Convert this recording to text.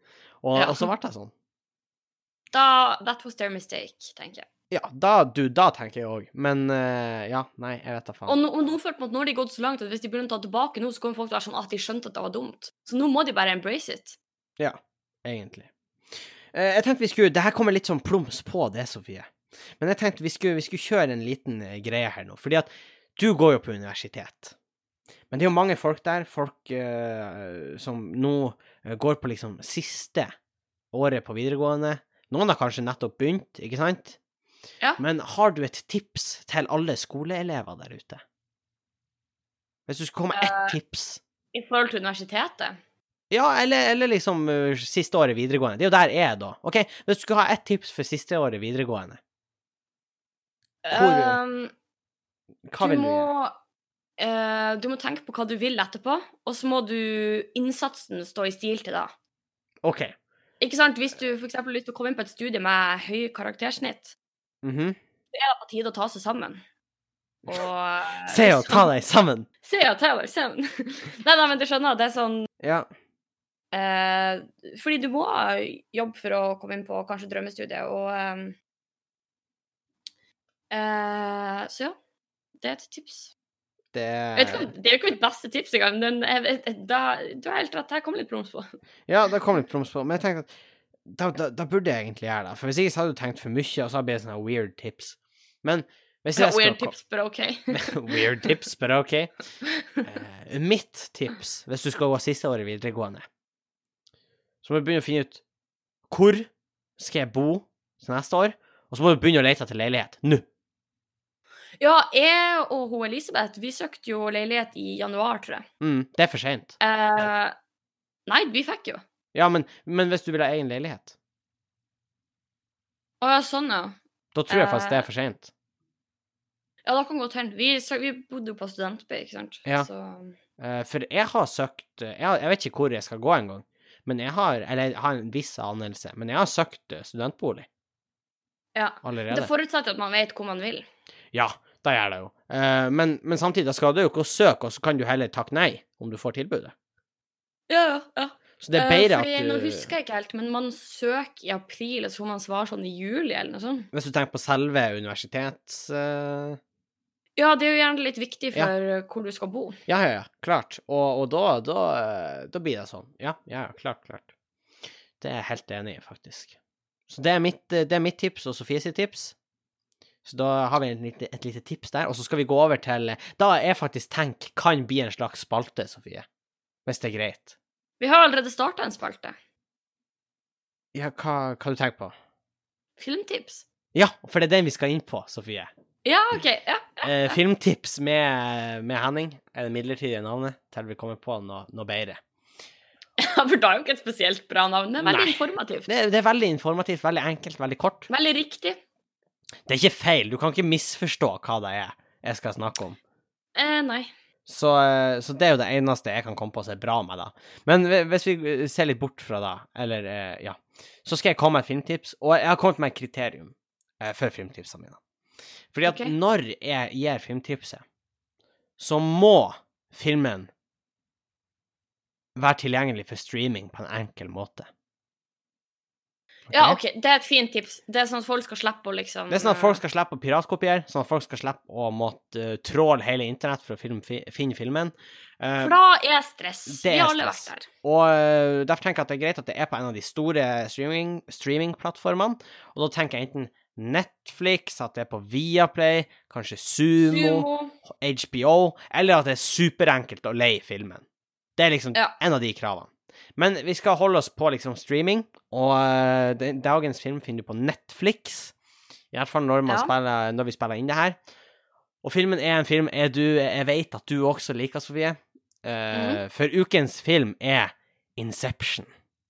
Og, Ja. og så ble det sånn. Da, that was their mistake, tenker jeg. Ja, da, du, da tenker jeg òg. Men eh, ja, nei, jeg vet da faen. Og nå, og nå følte man at nå har de gått så langt at hvis de begynner å ta tilbake nå, så kommer folk til å være sånn at de skjønte at det var dumt. Så nå må de bare embrace it. egentlig. Eh, jeg tenkte vi skulle Det her kommer litt sånn plums på det, Sofie. Men jeg tenkte vi skulle, vi skulle kjøre en liten eh, greie her nå. Fordi at du går jo på universitet. Men det er jo mange folk der, folk eh, som nå eh, går på liksom siste året på videregående, Noen har kanskje nettopp begynt, ikke sant? Ja. Men har du et tips til alle skoleelever der ute? Hvis du skulle komme med ett tips I forhold til universitetet? Ja, eller, eller liksom uh, siste året videregående. Det er jo der jeg er, da. OK, hvis du skulle ha ett tips for siste året videregående, Hvor- Ehm, hva vil du du må, gjøre? eh, du må tenke på hva du vil etterpå, og så må du innsatsen stå i stil til det. OK. Ikke sant? Hvis du for eksempel har lyst til å komme inn på et studie med høy karaktersnitt, mhm. så er det på tide å ta seg sammen. Og eh, Se og ta sånn- deg sammen! Se og ta deg sammen. nei, nei, men du skjønner, det er sånn Ja. eh, Fordi du må jobbe for å komme inn på kanskje drømmestudiet, og eh, eh, Så ja. Det er et tips. Det Jeg vet ikke, om- det er jo ikke mitt beste tips engang, men jeg vet, da, du har helt rett, her kom litt proms på. Ja, da kom litt proms på. Men jeg tenkte at da, da, da burde jeg egentlig gjøre det. For hvis ikke så hadde du tenkt for mye, og så hadde det blitt sånne weird tips. Men hvis jeg skal Weird tips, but ok. Weird tips, bare OK. Eh, mitt tips, hvis du skal gå siste året videregående, så må du begynne å finne ut hvor skal jeg bo til neste år, og så må du begynne å lete etter leilighet nå. Ja, jeg og hun Elisabeth, vi søkte jo leilighet i januar, tror jeg. Mm, det er for seint. Eh, nei, vi fikk jo. Ja, men, men hvis du vil ha egen leilighet, Å ja, sånn ja. da tror jeg faktisk det er for seint. Ja, da kan godt hende. Vi, sø- vi bodde jo på studentby, ikke sant. Ja. Så, Eh, for jeg har søkt eh, jeg, har- jeg vet ikke hvor jeg skal gå engang, men jeg har Eller jeg har en viss anelse, men jeg har søkt eh, studentbolig ja. allerede. Det forutsetter at man vet hvor man vil. Ja, da gjør det jo. Eh, men, men samtidig, da skal du jo ikke å søke, og så kan du heller takke nei om du får tilbudet. Ja, ja, ja. Så det er Eh, bedre fordi, at du Nå husker jeg ikke helt, men man søker i april, og så får man svar sånn i juli, eller noe sånt. Hvis du tenker på selve universitets... eh, Ja, det er jo gjerne litt viktig Ja. for eh, hvor du skal bo. ja, ja, ja, klart. Og, og da, da, eh, da blir det sånn. Ja, ja, ja, klart, klart. Det er jeg helt enig i, faktisk. Så det er mitt, eh, det er mitt tips og Sofie sitt tips. Så da har vi et lite, et lite tips der, og så skal vi gå over til eh, Da er faktisk Tenk kan bli en slags spalte, Sofie. Hvis det er greit. Vi har allerede starta en spalte. Ja, hva, hva du tenker på? Filmtips. Ja, for det er den vi skal inn på, Sofie. Ja, OK. Ja. Eh, filmtips med, med Henning er det midlertidige navnet til vi kommer på noe, noe bedre. Ja, For da er jo ikke et spesielt bra navn. Det er veldig Nei. informativt. Det, det er veldig informativt, veldig enkelt, veldig kort. Veldig riktig. Det er ikke feil, du kan ikke misforstå hva det er jeg skal snakke om. Eh, nei. Så, eh, så det er jo det eneste jeg kan komme på som er bra med det. Men hvi- hvis vi eh, ser litt bort fra det, eller eh, ja, så skal jeg komme med et filmtips, og jeg har kommet med et kriterium eh, for filmtipsene mine. Fordi at Ok. når jeg gir filmtipset, så må filmen være tilgjengelig for streaming på en enkel måte. Ok? Ja, OK. Det er et fint tips. Det er sånn at folk skal slippe å liksom Det er sånn at folk skal slippe å piratkopiere, sånn at folk skal slippe å måtte eh, tråle hele internett for å film, fi, finne filmen. Eh, For da er stress. Det Vi er har alle stress. vært der. og eh, derfor tenker jeg at det er greit at det er på en av de store streaming, streamingplattformene. Og da tenker jeg enten Netflix, at det er på Viaplay, kanskje Sumo, Sumo. HBO, eller at det er superenkelt å leie filmen. Det er liksom Ja. en av de kravene. Men vi skal holde oss på liksom streaming, og eh, den- dagens film finner du på Netflix. I hvert fall når, man Ja. spiller, når vi spiller inn det her. Og filmen er en film er du, jeg vet at du også liker, Sofie. Mhm. Eh, For ukens film er Inception.